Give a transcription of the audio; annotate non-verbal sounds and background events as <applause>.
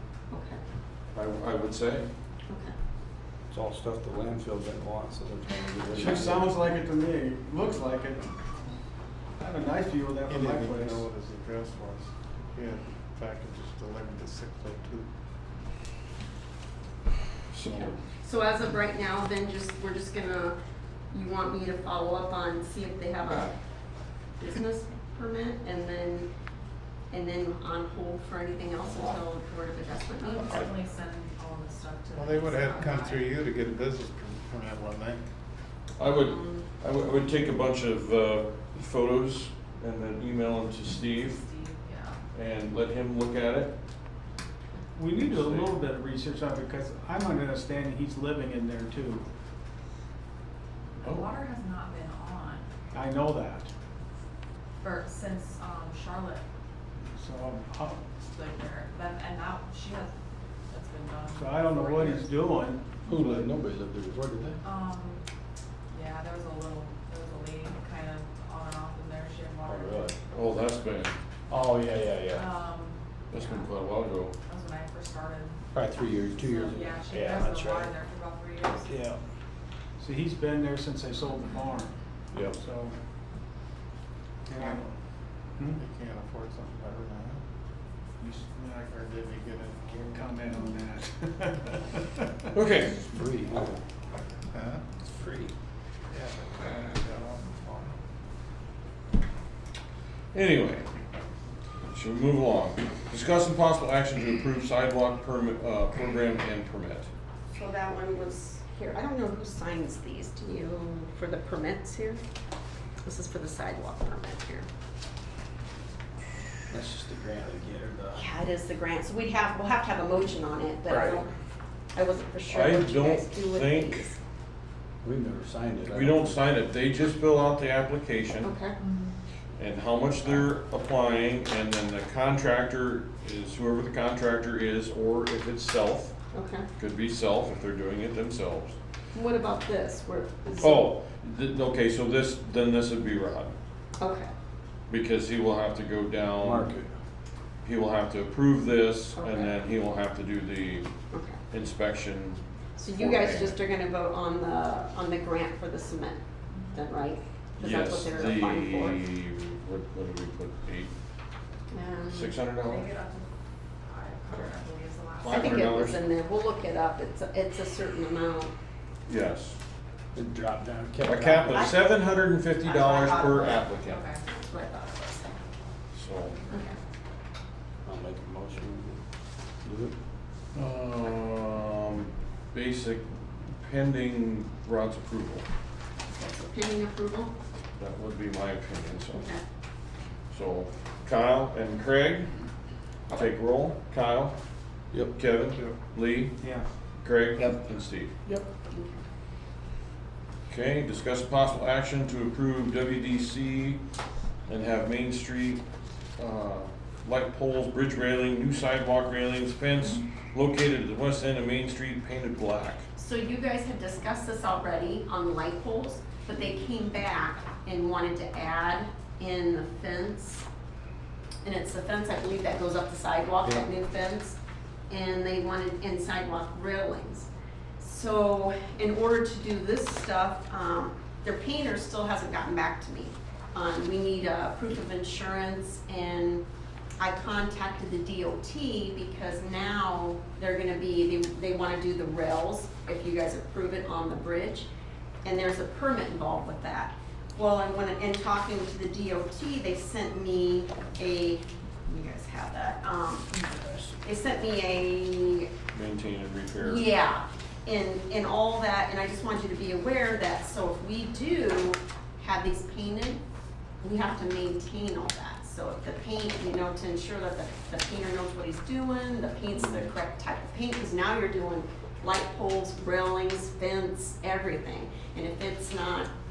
Okay, I, I would say. okay. It's all stuff the landfill didn't want, so they're trying to get rid of it. Sure sounds like it to me, looks like it. I have a nice view of that He from my didn't even place. know what his address was. He had, in fact, it just delivered to six oh two. So, So as of right now, then just, we're just gonna, you want me to follow up on, see if they have a business permit and then, and then on hold for anything else until Board of Adjustment I would meets? certainly send all the stuff to. well, they would have had to come Scott. through you to get a business per- permit, wouldn't they? I would, Um, I would, I would take a bunch of, uh, photos and then email them to Steve Steve, yeah. and let him look at it. We need to do a little bit of research on it, because I'm under the understanding he's living in there too. The Oh. water has not been on I know that, for, since, um, Charlotte, so uh, I'm, I'm- like, there, that, and now she has, that's been done. so I don't know for what years. he's doing. Who lived, nobody lived there before, did they? Um, yeah, there was a little, there was a lady kind of on and off in there, she had water. Oh, that's been, Oh, yeah, yeah, Um, that's been yeah, quite a while ago. that was when I first started. Probably three years, two So, years ago. Yeah, she, Yeah, there's that's been water right. there for about three years. Yeah. So he's been there since they sold the farm, Yep. so. And I- hmm? They can't afford something better now, You s- I or did he get can't it? Comment <laughs> on that. <laughs> Okay, It's free. Huh? It's free. Yeah, but then he got on the phone. anyway, should we move along? Discuss some possible action to approve sidewalk permit, uh, program and permit. So that one was here, I don't know who signs these, do you, for the permits here? This is for the sidewalk permit here. That's just the grant they get, or the, Yeah, it is the grant, so we'd have, we'll have to have a motion on it, but I Right. don't, I wasn't for sure I what you guys don't do with think- these. we've never signed it. I We don't sign it, they just fill out the application. Okay, and how much they're applying, and then the contractor is whoever the contractor is, or if it's self, okay. could be self if they're doing it themselves. What about this, where? is it- Oh, th- okay, so this, then this would be Rod, Okay, because he will have to go down. Mark it. He will have to approve this, Okay. and then he will have to do the okay. inspection. So you guys just are gonna vote on the, on the grant for the cement, then, right? 'Cause that's Yes, what the, they're applying for. what, what did we put, eight, Um, six hundred They dollars? get up to five hundred, I believe is the last. I think it was $500. in there, we'll look it up, it's, a- it's a certain amount. Yes, It dropped down. kept a dropping. cap of seven hundred and fifty dollars per applicant, Okay. That's what I thought it was. so. Okay. I'll make a motion. Do it. Um, basic pending Rod's approval. That's pending approval? That would be my opinion, so. Okay. So Kyle and Craig, take roll. Kyle, Yep. Kevin, Lee, Yeah. Craig, Yep. and Steve. Yep. Okay, discuss possible action to approve WDC and have Main Street, uh, light poles, bridge railing, new sidewalk railings, fence located at the west end of Main Street painted black. So you guys had discussed this already on the light poles, but they came back and wanted to add in the fence. And it's the fence, I believe, that goes up the sidewalk, that new fence, and they wanted in sidewalk railings. So in order to do this stuff, um, their painter still hasn't gotten back to me. Um, we need a proof of insurance and I contacted the DOT because now they're gonna be, they, they wanna do the rails, if you guys approve it on the bridge. And there's a permit involved with that. Well, and when, in talking to the DOT, they sent me a, you guys have that, um, they sent me a Maintain and repair. yeah, and, and all that, and I just want you to be aware that, so if we do have these painted, we have to maintain all that. So if the paint, you know, to ensure that the, the painter knows what he's doing, the paint's the correct type of paint, because now you're doing light poles, railings, fence, everything. And if it's not,